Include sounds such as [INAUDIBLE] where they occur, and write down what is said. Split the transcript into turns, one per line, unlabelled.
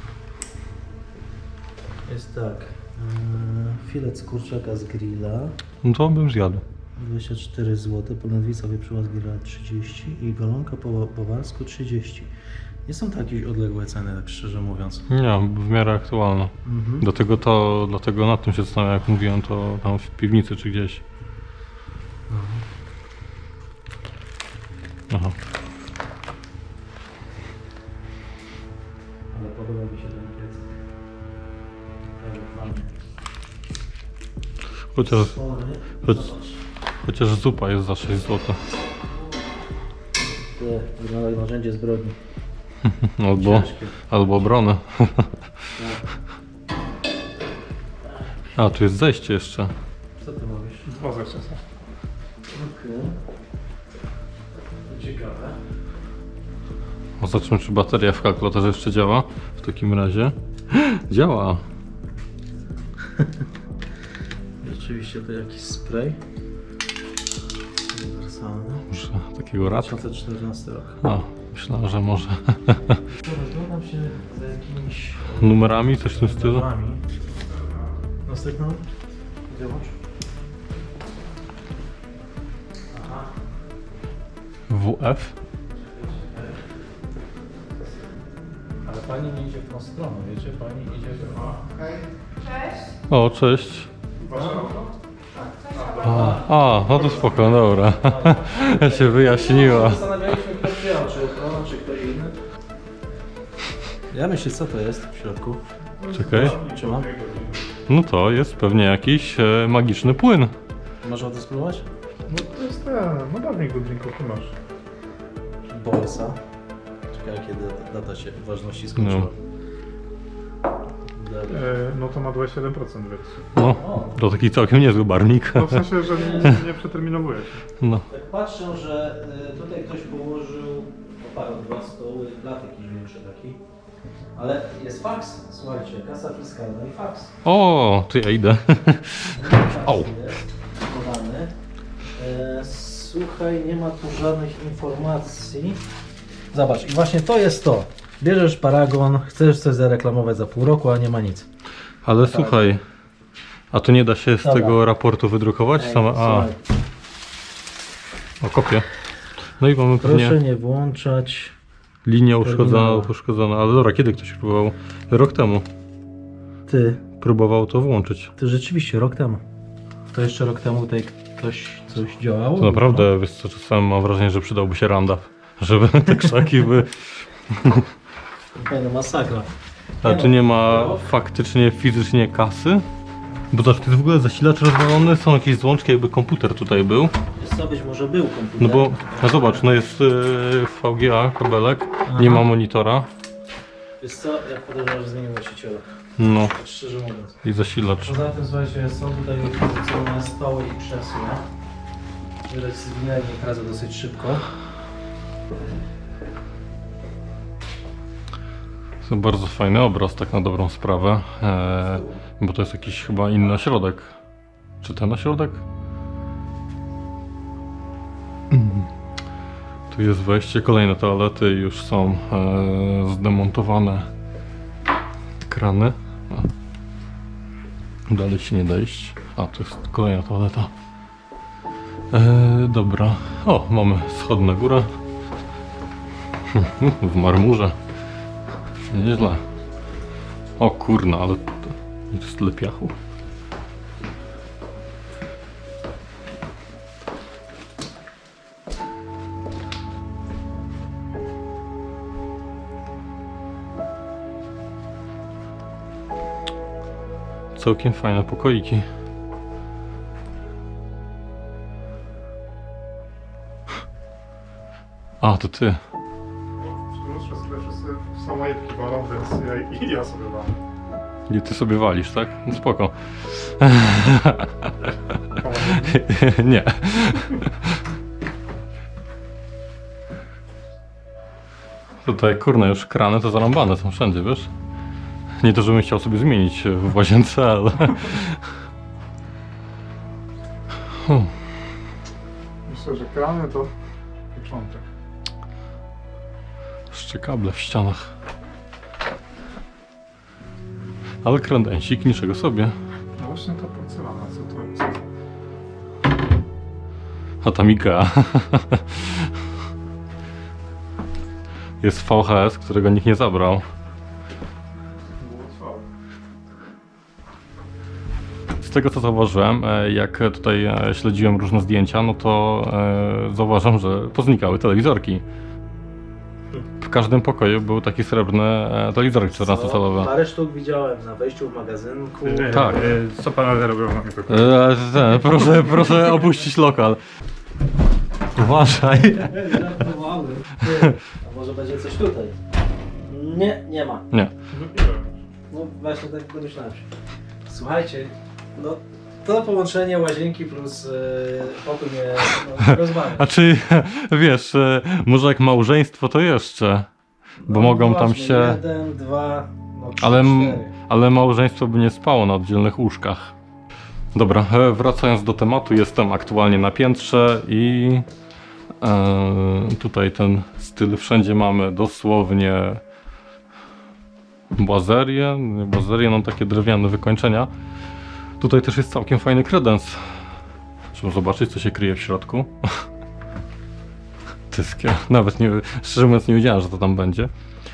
Jest tak. Yy, filet z kurczaka z grilla
No to bym zjadł.
24 zł, polędwica wieprzowa z grilla 30 i golonka po bawarsku 30. Nie są to jakieś odległe ceny, tak szczerze mówiąc.
Nie, w miarę aktualne.
Mhm.
Dlatego to, dlatego nad tym się zastanawiam, jak mówiłem, to tam w piwnicy czy gdzieś. Aha.
Ale podoba mi się ten piec. Ale.
Chociaż,
Spory.
choć,
Zobacz.
chociaż zupa jest za 6 zł.
Te narzędzie zbrodni. [LAUGHS]
Albo,
Ciężkie.
albo obronę. A, tu jest zejście jeszcze.
Co ty mówisz?
Dwa zejścia są.
Okej. Ciekawe.
O, Zobaczmy, czy bateria w kalkulatorze jeszcze działa. W takim razie. [GASPS] Działa. [LAUGHS]
Rzeczywiście to jakiś spray. Uniwersalny.
Może takiego rad.
2014 rok.
A, myślałem, że może
Rozglądam się za jakimiś [LAUGHS]
numerami, coś w tym stylu.
nazwami. Następną? Zobacz. Aha.
WF.
Ale pani nie idzie w tą stronę, wiecie? Pani idzie w...
O, cześć.
Wasze auto?
A, a, no to spoko, dobra. [LAUGHS] Ja się wyjaśniła.
Zastanawialiśmy, Ja myślę, co to jest w środku.
Czekaj.
Trzymam.
No to jest pewnie jakiś e, magiczny płyn.
Można to spróbować?
No to jest ten, no dawniej go drinków tu masz.
Bolsa. Czekaj, kiedy data się ważności skończyła.
No.
Dobra.
E, no to ma 27%, więc.
No, to taki całkiem niezły barwnik.
No w sensie, że nie, nie przeterminowuje się.
No.
Tak patrzę, że y, tutaj ktoś położył aparat, dwa stoły, lat jakiś większy taki. Ale jest faks, słuchajcie, kasa fiskalna i faks.
O, tu ja idę. Au.
E, słuchaj, nie ma tu żadnych informacji. Zobacz, i właśnie to jest to. Bierzesz paragon, chcesz coś zareklamować za pół roku, a nie ma nic.
Ale słuchaj, a to nie da się z
Dobra.
tego raportu wydrukować?
Ej,
Same, a,
słuchaj,
o kopię. No i mamy
proszę
pewnie
nie włączać.
Linię uszkodzona, uszkodzona. Ale dobra, kiedy ktoś próbował? Rok temu
Ty,
próbował to włączyć.
to rzeczywiście rok temu. To jeszcze rok temu tutaj ktoś coś działał.
To naprawdę, wiesz co, czasami mam wrażenie, że przydałby się roundup. [LAUGHS] Żeby te krzaki by...
Fajna masakra.
A czy nie ma faktycznie, fizycznie kasy? Bo zobacz, to jest w ogóle zasilacz rozwalony, są jakieś złączki, jakby komputer tutaj był.
Jest co, być może był komputer.
No bo, no zobacz, no jest yy, VGA, kabelek, nie ma monitora,
Jest co, jak podejrzewam, że zmienił właściciela.
no
szczerze mówiąc.
i zasilacz.
Poza tym, słuchajcie, są tutaj pozycjonowane stoły i krzesła. Widać zginęli imprezę dosyć szybko.
To bardzo fajny obraz, tak na dobrą sprawę, e, bo to jest jakiś chyba inny ośrodek. Czy ten ośrodek? Tu jest wejście, kolejne toalety już są e, zdemontowane krany. Dalej się nie da iść. A, to jest kolejna toaleta. Eee, dobra. O, mamy schod na górę. [LAUGHS] W marmurze. Nieźle. O kurna, ale jest tyle piachu. Całkiem fajne pokoiki. A, to ty.
Wszyscy, wszyscy samolotki walą, więc ja, i ja sobie walę.
Nie ty sobie walisz, tak? No spoko. [LAUGHS] Nie. Tutaj, kurna, już krany to zarąbane są wszędzie, wiesz? Nie to, żebym chciał sobie zmienić w łazience, ale... Hmm.
Myślę, że krany to początek.
Jeszcze kable w ścianach. Ale kredensik, niczego sobie.
No właśnie ta porcelana, co to jest?
A tam Ikea. Jest VHS, którego nikt nie zabrał. Z tego co zauważyłem, e, jak tutaj e, śledziłem różne zdjęcia, no to e, zauważam, że poznikały telewizorki. W każdym pokoju był taki srebrny e, telewizorek 14-calowy.
Parę sztuk widziałem na wejściu w magazynku.
Tak.
Co pana robią?
E, e, proszę, proszę opuścić lokal. Uważaj.
Żartowałem. A może będzie coś tutaj? Nie, nie ma.
Nie.
No właśnie tak domyślałem się. Słuchajcie, no to połączenie łazienki plus yy, pokój mnie no. [LAUGHS]
A czy [LAUGHS] wiesz, e, może jak małżeństwo to jeszcze, bo
No
mogą tam
właśnie,
się.
Jeden, dwa, no trzy,
Ale, m-
cztery.
ale małżeństwo by nie spało na oddzielnych łóżkach. Dobra, e, wracając do tematu, jestem aktualnie na piętrze i e, tutaj ten styl wszędzie mamy dosłownie błazerię, nie błazerię, no takie drewniane wykończenia. Tutaj też jest całkiem fajny kredens. Trzeba zobaczyć, co się kryje w środku. [LAUGHS] Tyskie. Nawet nie, szczerze mówiąc nie wiedziałem, że to tam będzie.